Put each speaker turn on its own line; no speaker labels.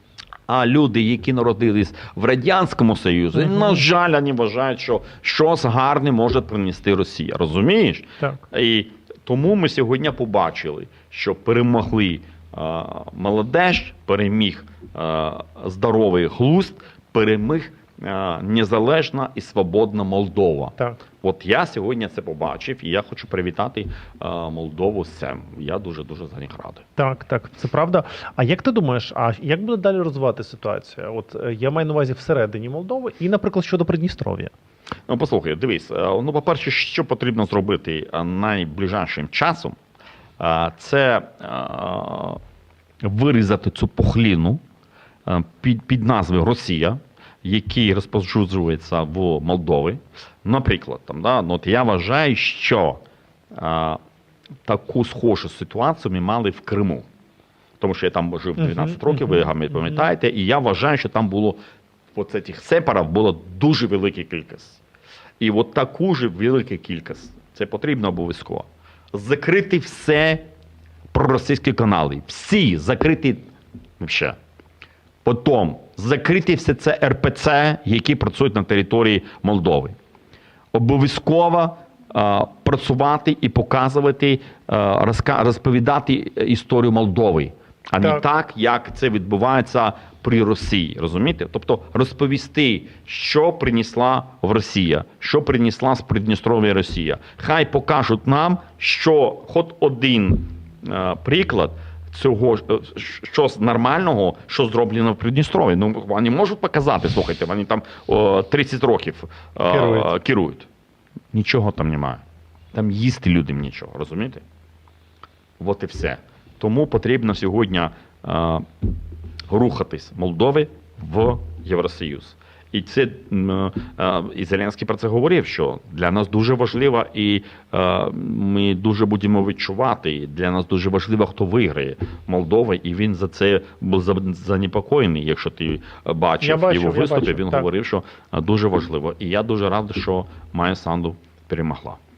А люди, які народились в Радянському Союзі,
Мгм.
на жаль, вони вважають, що щось гарне може принести Росія. Розумієш?
Так.
І тому ми сьогодні побачили, що перемогли е, молодеж, переміг е, здоровий глузд, переміг незалежна і свободна Молдова.
Так.
От я сьогодні це побачив, і я хочу привітати е, Молдову з цим. Я дуже дуже за них радий.
Так, так, це правда. А як ти думаєш, а як буде далі розвивати ситуація? От е, я маю на увазі всередині Молдови і, наприклад, щодо Придністров'я.
Ну, послухай, дивись, е, ну, по-перше, що потрібно зробити е, найближчим часом, е, це е, вирізати цю пухліну е, під, під назвою Росія, який розповсюджується в Молдові. Наприклад, там, да, ну, от я вважаю, що е, таку схожу ситуацію ми мали в Криму. Тому що я там жив 12 років, ви
мгм,
пам'ятаєте, і я вважаю, що там було от цих сепарів було дуже велика кількість. І от таку ж велику кількість це потрібно обов'язково. Закрити все проросійські канали. Всі закрити взагалі. Потім закрити все це РПЦ, які працюють на території Молдови. Обов'язково е, працювати і показувати, е, розка- розповідати історію Молдови, а не
Так.
так, як це відбувається при Росії. Розумієте? Тобто розповісти, що принесла в Росія, що принесла з Придністров'я Росія. Хай покажуть нам, що хоч один е, приклад. Цього е, щось нормального, що зроблено в Придністров'ї. Ну вони можуть показати, слухайте, вони там о, 30 років е,
Керують.
керують. Нічого там немає. Там їсти людям нічого, розумієте? От і все. Тому потрібно сьогодні е, рухатись Молдови в Євросоюз. І це е, і Зеленський про це говорив, що для нас дуже важливо, і е, ми дуже будемо відчувати. і Для нас дуже важливо, хто виграє Молдова, і він за це був занепокоєний. Якщо ти бачив
Я бачив,
його
я
виступи, він
так.
говорив, що е, дуже важливо. І я дуже радий, що Майя Санду перемогла.